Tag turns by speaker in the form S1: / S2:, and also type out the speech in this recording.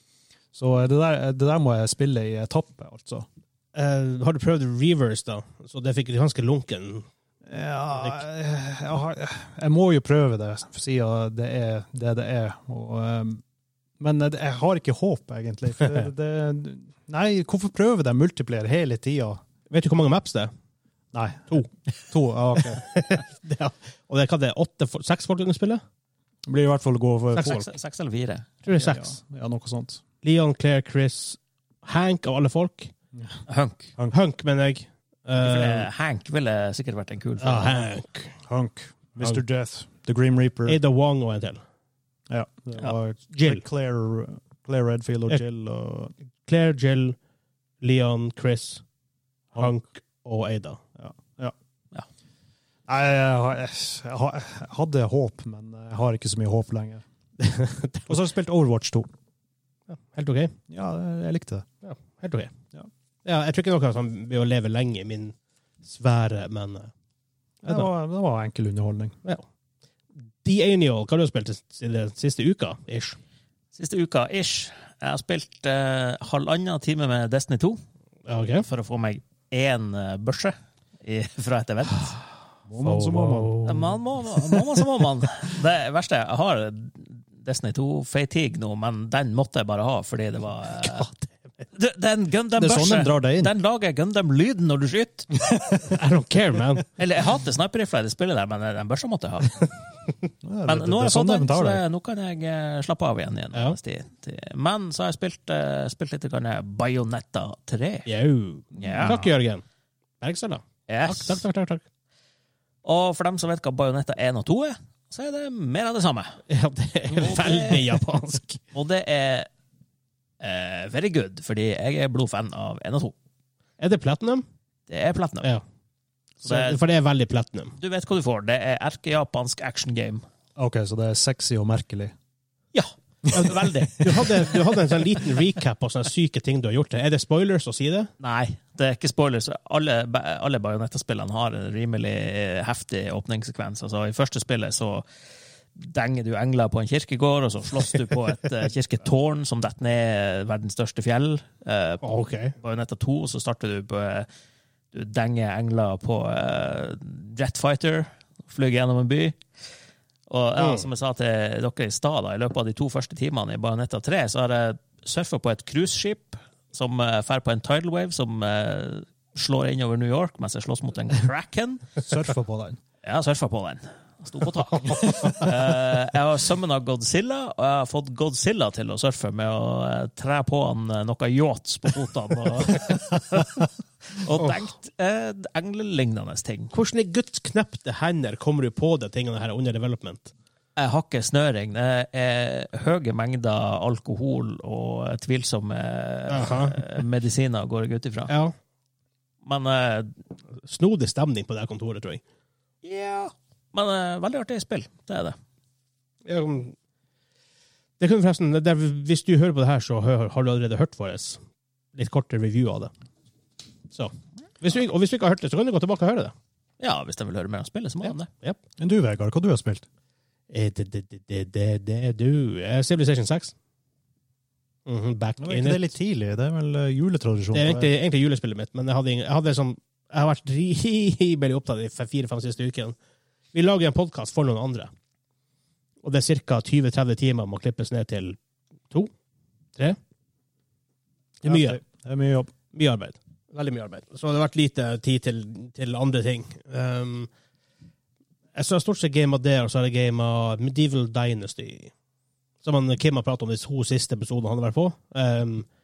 S1: Så eh, det der, det der må jeg spille i etappe, altså.
S2: Eh, har du prøvd reverse, da? Så det fikk ganske lunken.
S1: Ja, eh, jeg, har, jeg må jo prøve det, siden det er det det er. Og, eh, men jeg- jeg har ikke håp, egentlig. For det, det, nei, hvorfor prøve det multiplier hele tida?
S2: Vet du hvor mange maps det er?
S1: Nei.
S2: To.
S1: To, ja, ok.
S2: Det er og det er hva det er, åtte, fo- seks folk under spillet?
S1: Det blir i hvert fall å gå for
S2: Seks,
S1: folk.
S3: Seks, seks eller fire.
S2: Jeg tror det er seks.
S1: Ja, ja, noe sånt.
S2: Leon, Claire, Chris, Hank av alle folk.
S3: Hunk.
S2: Hunk, mener jeg.
S3: Jeg
S2: Eh,
S3: ville- Hank ville sikkert vært en kul
S2: ja,
S3: fyr.
S2: Hank.
S1: Hunk, Mr.
S2: Hunk.
S1: Death, The Grim Reaper.
S2: Ada Wong og en til.
S1: Ja, det
S3: Ja.
S1: var
S2: Jill.
S1: Claire, Claire Redfield og
S2: Eh,
S1: Jill og
S2: Claire, Jill, Leon, Chris, Hank og Ada.
S1: Nei, jeg, har- jeg, har- jeg hadde håp, men jeg har ikke så mye håp lenger. og så har jeg spilt Overwatch 2.
S2: Ja, helt OK.
S1: Ja, jeg likte det.
S2: Helt OK.
S1: Ja.
S2: Ja, jeg tror ikke noe som blir å leve lenge i min sfære, men eh,
S1: Det var, det var enkel underholdning.
S2: The Anial, hva har du spilt i den siste uka? Ish.
S3: Siste uka, ish, jeg har spilt eh, halvannen time med Destiny 2
S2: Ja, ok.
S3: for å få meg én eh, børse i, fra et event.
S1: Må man, så må man.
S3: Ja, Man må, må man, så må man. Det verste jeg har Destiny 2-fatigue nå, men den måtte jeg bare ha fordi det var eh, Du, Den
S1: Det er sånn
S3: Gundam-børsen
S1: de drar deg inn.
S3: Den lager Gundam-lyden når du skyter.
S2: I don't care, man.
S3: Eller jeg hater sniperrifla i det spillet, der, men eh, den børsa måtte jeg ha.
S1: Ja,
S3: Men nå
S1: det- det
S3: har jeg
S1: er sånn
S3: fått
S1: de
S3: den, så
S1: tar
S3: det,
S1: det.
S3: nå kan jeg eh, slappe av igjen. igjen
S2: Ja.
S3: mens de- de- Men så har jeg spilt, eh, spilt litt grann Bayonetta 3.
S2: Jau.
S3: Ja.
S2: Takk, Jørgen. Bergstøla. Takk,
S3: Yes.
S2: takk, takk. takk, takk.
S3: Og for dem som vet hva Bayonetta 1 og 2 er, så er det mer av det samme.
S2: Ja, det er veldig japansk.
S3: Og det er eh, very good, fordi jeg er blodfan av 1 og 2.
S2: Er det platinum?
S3: Det er platinum.
S2: Ja.
S3: Så det er,
S2: for det er veldig platinum.
S3: du vet hva du får. Det er erkejapansk action game.
S1: Ok, så det er sexy og merkelig.
S3: Ja, veldig.
S2: Du hadde, du hadde en sånn liten recap av sånne syke ting du har gjort. Er det spoilers å si det?
S3: Nei, det er ikke spoilers. Alle, alle Bayonetta-spillene har en rimelig eh, heftig åpningssekvens. Altså, I første spillet så denger du engler på en kirkegård, og så slåss du på et eh, kirketårn som detter ned verdens største fjell. Eh,
S2: Ah, Ok.
S3: Bayonetta 2, så starter du på eh, Du denger engler på eh, Jet Fighter, flyr gjennom en by. Og ja,
S2: Mm.
S3: som jeg sa til dere i stad, da, i løpet av de to første timene i Bayonetta 3, så har jeg surfa på et cruiseskip som eh, fer på en tidal wave som eh, slår innover New York mens jeg slåss mot en cracken.
S1: Surfa på den.
S3: Jeg har surfa på den. Sto på tak. Eh, jeg har summona Godzilla, og jeg har fått Godzilla til å surfe med å eh, tre på han eh, noen yachts på fotene. Og, og tenkt uh, englelignende ting.
S2: Hvordan i Guds knepte hender kommer du på de tingene her under development?
S3: Jeg har ikke snøring. Det er høye mengder alkohol og eh, tvilsomme eh,
S2: Aha.
S3: medisiner, går jeg ut ifra.
S2: Ja.
S3: Men eh,
S2: Snodig stemning på det her kontoret, tror jeg.
S3: men eh, veldig artig spill, det er det.
S2: Ja, um, Det kunne forresten, det der, Hvis du hører på det her, så hø- har du allerede hørt vår litt kortere review av det. Så. Hvis du, ikke- og hvis du ikke har hørt det, så kan du gå tilbake og høre det.
S3: Ja, hvis de vil høre mer om spillet, så må de det.
S1: Men du, Vegard, hva du har spilt?
S2: Eh, Det, det, det, det, det, det du eh, Civilization 6. Mhm, back in
S1: Nå er
S2: it.
S1: ikke det litt tidlig? Det er vel eh, juletradisjon?
S2: Det er egentlig, egentlig julespillet mitt, men jeg hadde, ingen- jeg hadde liksom Jeg har vært rimelig opptatt de fire-fem siste ukene. Vi lager en podkast for noen andre, og det er ca. 20-30 timer må klippes ned til to, tre. Det er mye.
S1: Det er mye jobb.
S2: Mye arbeid. Veldig mye arbeid. Så det har vært lite tid til, til andre ting. Um, jeg så har stort sett game av det, og så har jeg game av Medieval Dynasty. Som han, Kim har pratet om de to siste episodene han har vært på. Um,